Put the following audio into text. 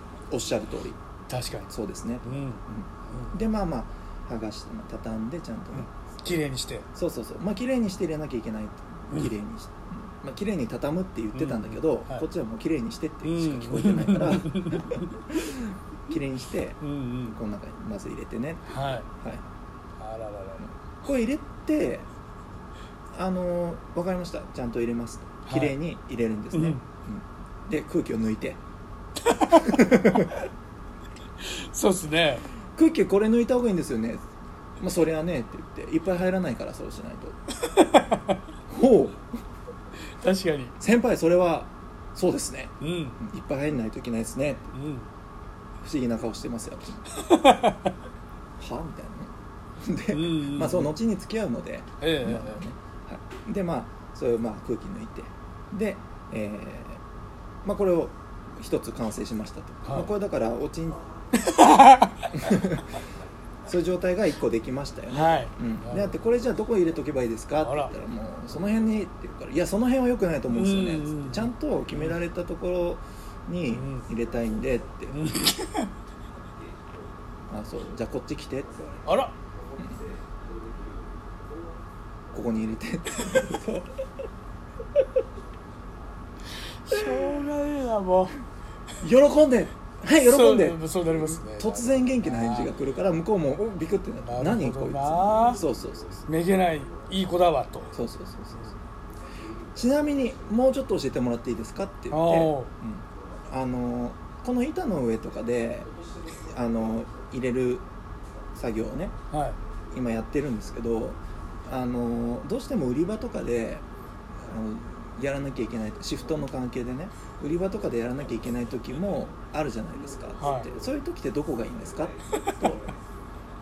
おっしゃる通り。確かに。そうですね、うん。うん。でまあまあ剥がしてまあ畳んでちゃんとね、綺麗にして。そうそうそう。まあ綺麗にして入れなきゃいけないうん。綺麗にし、うんまあ綺麗に畳むって言ってたんだけど、うん。はい。こっちはもう綺麗にしてってしか聞こえてないから、綺麗にしてうんうん。この中にまず入れてね。はい。はい。あららら。これ入れてあの分かりました。ちゃんと入れますはい。綺麗に入れるんですね、うん。うん。で空気を抜いて。そうっすね。空気これ抜いた方がいいんですよね。まあそりゃねって言って。いっぱい入らないからそうしないと。ほう。確かに。先輩それはそうですね。うん。うんいっぱい入んないといけないですね。不思議な顔してますよ は？みたいなね。で、うんうんうん。まあそう後に付き合うので、ええ。まあね。はい、でまあそういうまあ空気抜いてで、えーまあこれを一つ完成しましたと、はい。まあ、これだからおちん そういう状態が一個できましたよね、はい。うん、でだってこれじゃあどこ入れとけばいいですか？って言ったらもうその辺にって言うからいやその辺はよくないと思うんですよね、ちゃんと決められたところに入れたいんでって、うん。あそう。じゃあこっち来てって。あらここに入れて。しょう。がねえなもう。喜んで。はい喜んで。そうそうなりますね。突然元気な返事が来るから向こうもおビクってなってなるほど何こいなつ。そうそうそうそう。めげないいい子だわと。そうそうそうそうちなみにもうちょっと教えてもらっていいですかって言って、おうん。あのこの板の上とかであの入れる作業をねはい。今やってるんですけどあのどうしても売り場とかであのやらなきゃいけないシフトの関係でね売り場とかでやらなきゃいけない時もあるじゃないですかつって、はいそういう時ってどこがいいんですか？と。